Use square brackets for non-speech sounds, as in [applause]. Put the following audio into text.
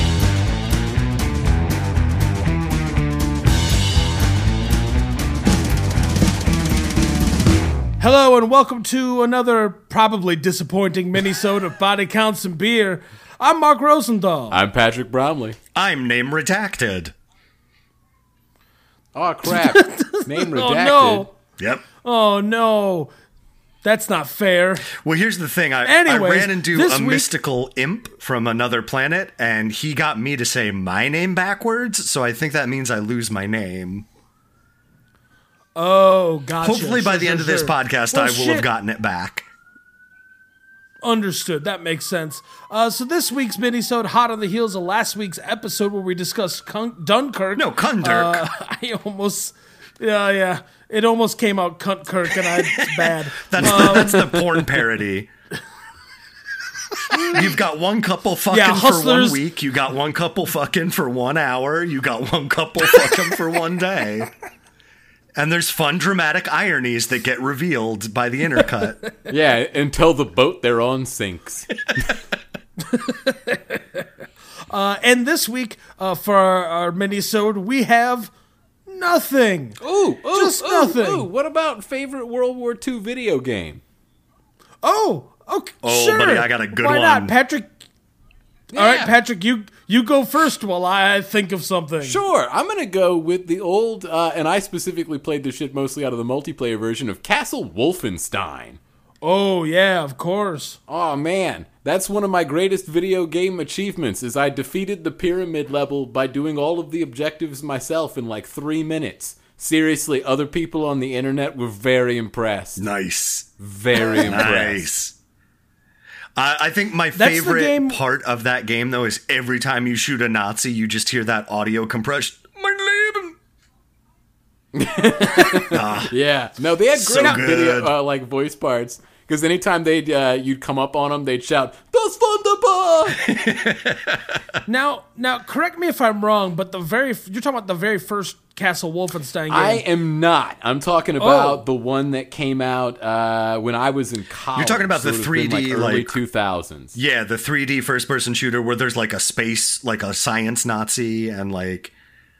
Hello and welcome to another probably disappointing mini-sode of Body Counts and Beer. I'm Mark Rosenthal. I'm Patrick Bromley. I'm name redacted. Oh crap! [laughs] Name redacted. Oh no! Yep. Oh no! That's not fair. Well, here's the thing. I, Anyways, I ran into a week- mystical imp from another planet, and he got me to say my name backwards. So I think that means I lose my name. Oh, gotcha. Hopefully, by Sure, the sure, end of this sure. podcast, Well, I will shit. have gotten it back. Understood. That makes sense. Uh, so this week's minisode, hot on the heels of last week's episode where we discussed Dunkirk. No, Kundurk. Uh, [laughs] I almost, yeah, yeah, it almost came out Cunt Kirk, and I it's [laughs] bad. That's the, that's the porn parody. [laughs] You've got one couple fucking Yeah, for one week. You got one couple fucking for one hour. You got one couple fucking for one day. And there's fun dramatic ironies that get revealed by the intercut. [laughs] Yeah, until the boat they're on sinks. Uh, and this week, uh, for our, our minisode, we have nothing. Ooh, ooh, Just ooh, nothing. ooh. What about favorite World War II video game? Oh, okay, Oh, sure. buddy, I got a good Why one. not, Patrick? All right, Patrick, you you go first while I think of something. Sure, I'm gonna go with the old, uh, and I specifically played this shit mostly out of the multiplayer version of Castle Wolfenstein. Oh yeah, of course. Oh man, that's one of my greatest video game achievements. Is I defeated the pyramid level by doing all of the objectives myself in like three minutes. Seriously, other people on the internet were very impressed. Nice. Very impressed. Nice. I I think my That's favorite game- part of that game, though, is every time you shoot a Nazi, you just hear that audio compression. Mein Leben. [laughs] Yeah, no, they had great good. video, uh, like voice parts. Because anytime they'd uh, you'd come up on them, they'd shout "Das Wunderbar!" [laughs] Now, now, correct me if I'm wrong, but the very you're talking about the very first Castle Wolfenstein game. I am not. I'm talking about Oh. the one that came out uh, when I was in college. You're talking about so the it would've been, 3D, like, early like- 2000s. Yeah, the 3D first person shooter where there's like a space, like a science Nazi, and like.